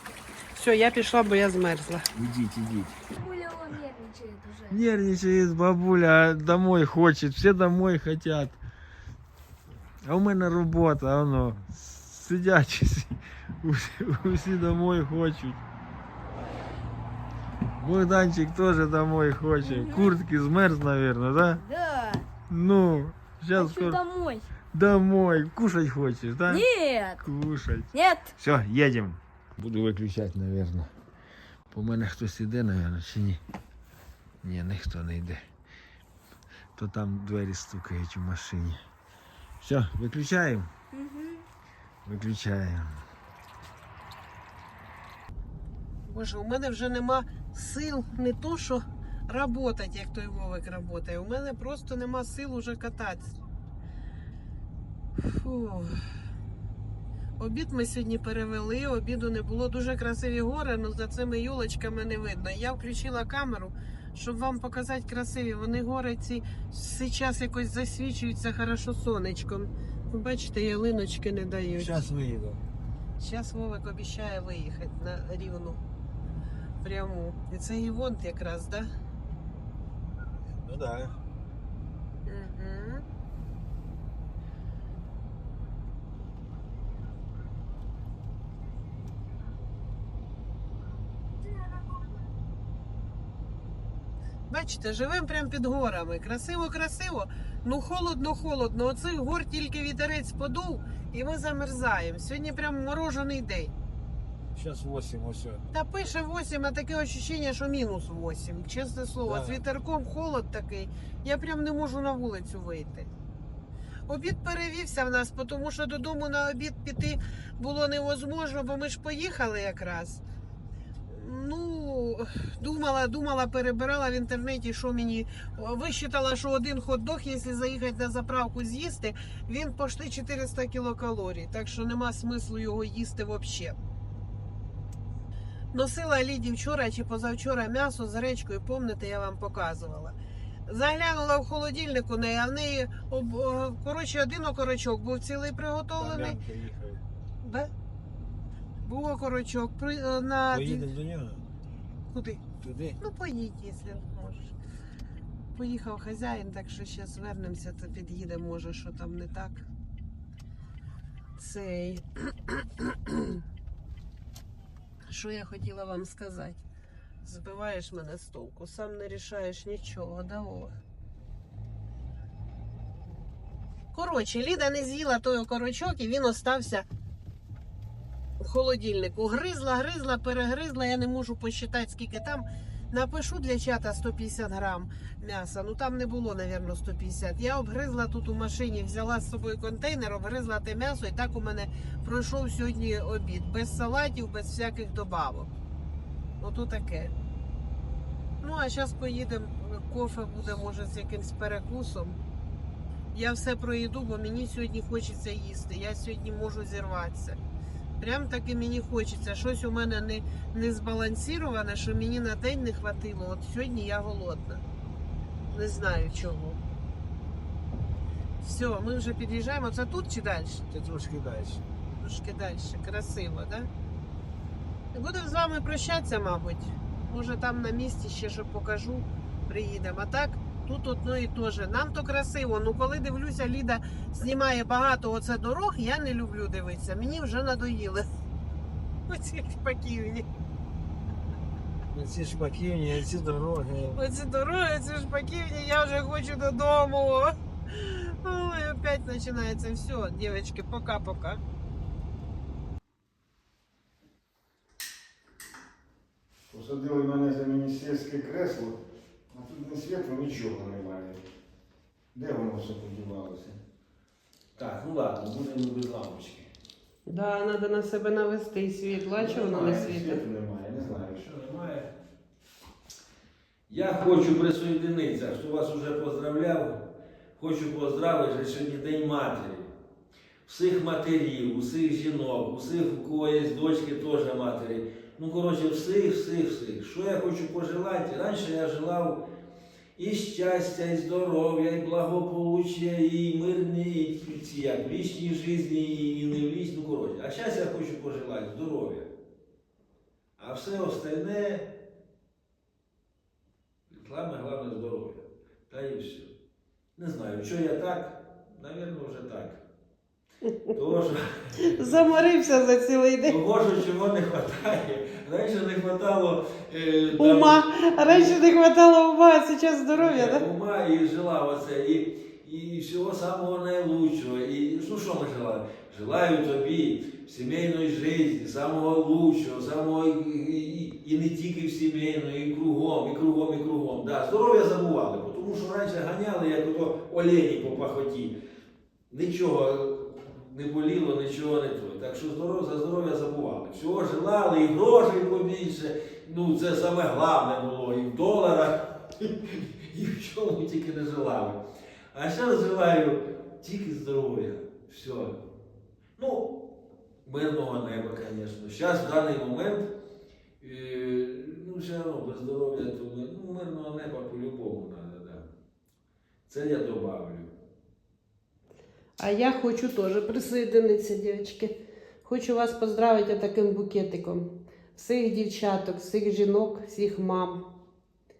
Все, я пришла бы, я замерзла. Идите, идите. Бабуля нервничает уже. Нервничает бабуля, а домой хочет. Все домой хотят. А у меня работа, а оно. Сидячий. Все Усі, усі домой хочуть. Богданчик тоже домой хоче. Куртки змерз, наверное, да? Да. Ну, сейчас Хочу скоро... домой. Домой. Кушать хочешь, да? Нет. Кушать. Нет. Все, едем. Буду виключати, мабуть. По мене хтось іде, мабуть, чи ні? Ні, ніхто не йде. То там двері стукають у машині. Все, виключаємо? Виключаємо. Боже, у мене вже нема сил не то, що працювати, як той Вовик працює. У мене просто нема сил уже кататися. Фу. Обід ми сьогодні перевели, обіду не було. Дуже красиві гори, але за цими юлочками не видно. Я включила камеру, щоб вам показати красиві. Вони гори ці зараз якось засвічуються хорошо сонечком. Ви бачите, ялиночки не дають. Зараз виїду. Зараз Вовик обіцяє виїхати на рівну пряму. І це Гівонт якраз, так? Да? Ну так. Да. Угу. Бачите, живемо прямо під горами. Красиво, красиво, ну холодно, холодно. Оцих гор тільки вітерець подув і ми замерзаємо. Сьогодні прям морожений день. Зараз 8 ось. Та пише 8, а таке ощущення, що мінус 8. Чесне слово, Да. з вітерком холод такий. Я прям не можу на вулицю вийти. Обід перевівся в нас, тому що додому на обід піти було невозможно, бо ми ж поїхали якраз. Думала, думала, перебирала в інтернеті, що мені висчитала, що один хот-дог, якщо заїхати на заправку з'їсти, він почти 400 кілокалорій. Так що нема смислу його їсти взагалі. Носила Ліді вчора чи позавчора м'ясо з гречкою, помните, я вам показувала. Заглянула в холодильник у неї, а в неї коротше, один окорочок був цілий приготовлений. Да? Був окорочок при, е, на Поїдемо до нього? Куди? Туди. Ну, поїдь, якщо можеш. Поїхав хазяїн, так що зараз звернемося, то під'їде, може, що там не так. Цей. Що я хотіла вам сказати? Збиваєш мене з толку, сам не рішаєш нічого, да? Коротше, Ліда не з'їла той окорочок і він остався в холодильнику. Гризла, гризла, перегризла, я не можу посчитати, скільки там. Напишу для чата 150 грам м'яса. Ну там не було, напевно, 150. Я обгризла тут у машині, взяла з собою контейнер, обгризла те м'ясо, і так у мене пройшов сьогодні обід. Без салатів, без всяких добавок. Ото таке. Ну, а зараз поїдемо, кофе буде, може, з якимсь перекусом. Я все проїду, бо мені сьогодні хочеться їсти. Я сьогодні можу зірватися. Прям таки мені хочеться. Щось у мене не, не збалансіроване, що мені на день не хватило. От сьогодні я голодна. Не знаю чого. Все, ми вже під'їжджаємо. Це тут чи далі? Це трошки далі. Трошки далі. Красиво, так? Да? Будемо з вами прощатися, мабуть. Може там на місці ще що покажу, приїдемо. А так, тут одно і те же. Нам то красиво. Ну коли дивлюся, Ліда знімає багато оце дорог, я не люблю дивитися. Мені вже надоїли. Оці шпаківні. Ці шпаківні, ці дороги. Оці дороги, ці шпаківні, я вже хочу додому. Ой, опять начинается все, девочки, пока-пока. Посадили мене за міністерське кресло, а тут не світло, нічого немає. Де воно все подівалося? Так, ну ладно, будемо без лампочки. Да, надо на себе навести світло, а чого воно не Немає, світить? Світу немає, не знаю, що немає. Я хочу присоединитися, хто вас уже поздравляв. Хочу поздравити, що сьогодні День матері. Всіх матерів, усіх жінок, усіх, у кого є дочки, теж матері. Ну, коротше, всіх, всіх, всіх. Що я хочу пожелати? Раніше я желав і щастя, і здоров'я, і благополуччя, і мирні, і ці, як, в лічній житті, і не в лічній, ну, коротше. А зараз я хочу пожелати здоров'я. А все остальне, саме головне здоров'я. Та і все. Не знаю, що я так, навірно, вже так. Того, що Заморився за цілий день. того, що чого не вистачає. Раніше не вистачало е, там, Ума. Раніше не хватало ума, а зараз здоров'я, Е, да? Ума і жила оце, і, і всього самого найлучшого. І ну що ми желаємо? Желаю тобі сімейної житті, самого лучшого, самого і, і, і не тільки в сімейної, і кругом, і кругом, і кругом. Да, здоров'я забували, тому що раніше ганяли, як ото олені по пахоті. Нічого не боліло, нічого не то. Так що здоров, за здоров'я забували. Всього желали, і грошей побільше. Ну, це саме головне було, і в доларах, і в чому тільки не желали. А зараз желаю тільки здоров'я. Все. Ну, мирного неба, звісно. Зараз в даний момент, е, ну, все одно без здоров'я, то ну, мирного неба по-любому треба, да. Це я добавлю. А я хочу теж присоединитися, дівчатки. Хочу вас поздравити таким букетиком. Всіх дівчаток, всіх жінок, всіх мам.